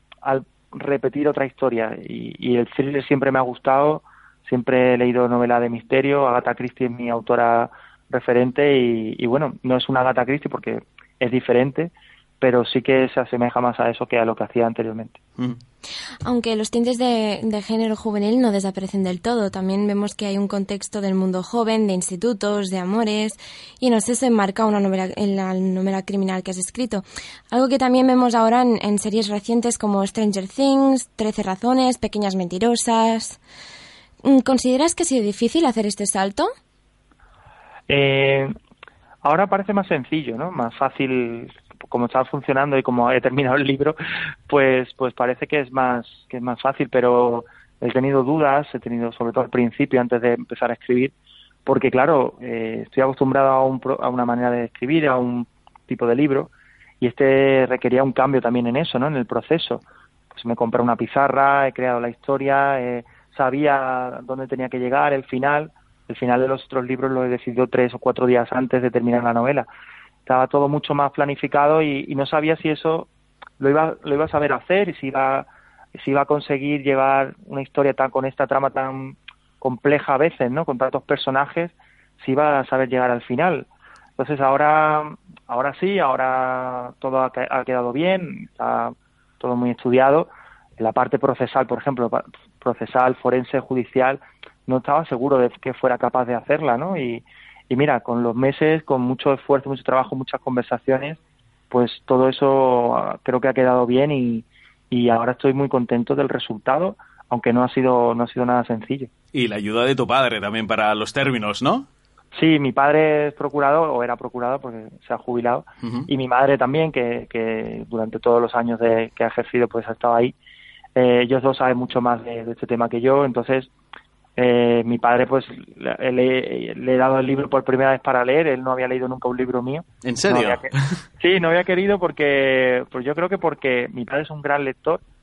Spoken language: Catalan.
al repetir otra historia y, y, el thriller siempre me ha gustado, siempre he leído novela de misterio, Agatha Christie es mi autora referente y, y bueno, no es una Agatha Christie porque es diferente, pero sí que se asemeja más a eso que a lo que hacía anteriormente. Mm. Aunque los tintes de, de, género juvenil no desaparecen del todo, también vemos que hay un contexto del mundo joven, de institutos, de amores, y no sé, se enmarca una novela, en la novela criminal que has escrito. Algo que también vemos ahora en, en series recientes como Stranger Things, Trece razones, Pequeñas mentirosas. ¿Consideras que ha sido difícil hacer este salto? Eh, ahora parece más sencillo, ¿no? Más fácil como está funcionando y como he terminado el libro, pues pues parece que es más que es más fácil, pero he tenido dudas, he tenido sobre todo al principio antes de empezar a escribir, porque claro, eh, estoy acostumbrado a, un, a una manera de escribir, a un tipo de libro y este requería un cambio también en eso, ¿no? En el proceso. Pues me compré una pizarra, he creado la historia, eh, sabía dónde tenía que llegar, el final. El final de los otros libros lo he decidido tres o cuatro días antes de terminar la novela. Estaba todo mucho más planificado y, no sabía si eso lo iba lo iba a saber hacer y si iba si iba a conseguir llevar una historia tan con esta trama tan compleja a veces no con tantos personajes si iba a saber llegar al final. Entonces ahora ahora sí ahora todo ha, ha quedado bien está todo muy estudiado. La parte procesal por ejemplo procesal forense judicial no estaba seguro de que fuera capaz de hacerla no y y mira, con los meses, con mucho esfuerzo, mucho trabajo, muchas conversaciones, pues todo eso creo que ha quedado bien y, y ahora estoy muy contento del resultado, aunque no ha sido no ha sido nada sencillo. Y la ayuda de tu padre también para los términos, ¿no? Sí, mi padre es procurador, o era procurador porque se ha jubilado, uh -huh. y mi madre también, que, que durante todos los años de, que ha ejercido, pues ha estado ahí. Eh, ellos dos saben mucho más de, de este tema que yo, entonces eh, mi padre pues le, le, he dado el libro por primera vez para leer. Él no había leído nunca un libro mío. En serio no sí no había querido porque pues yo creo que porque mi padre es un gran lector.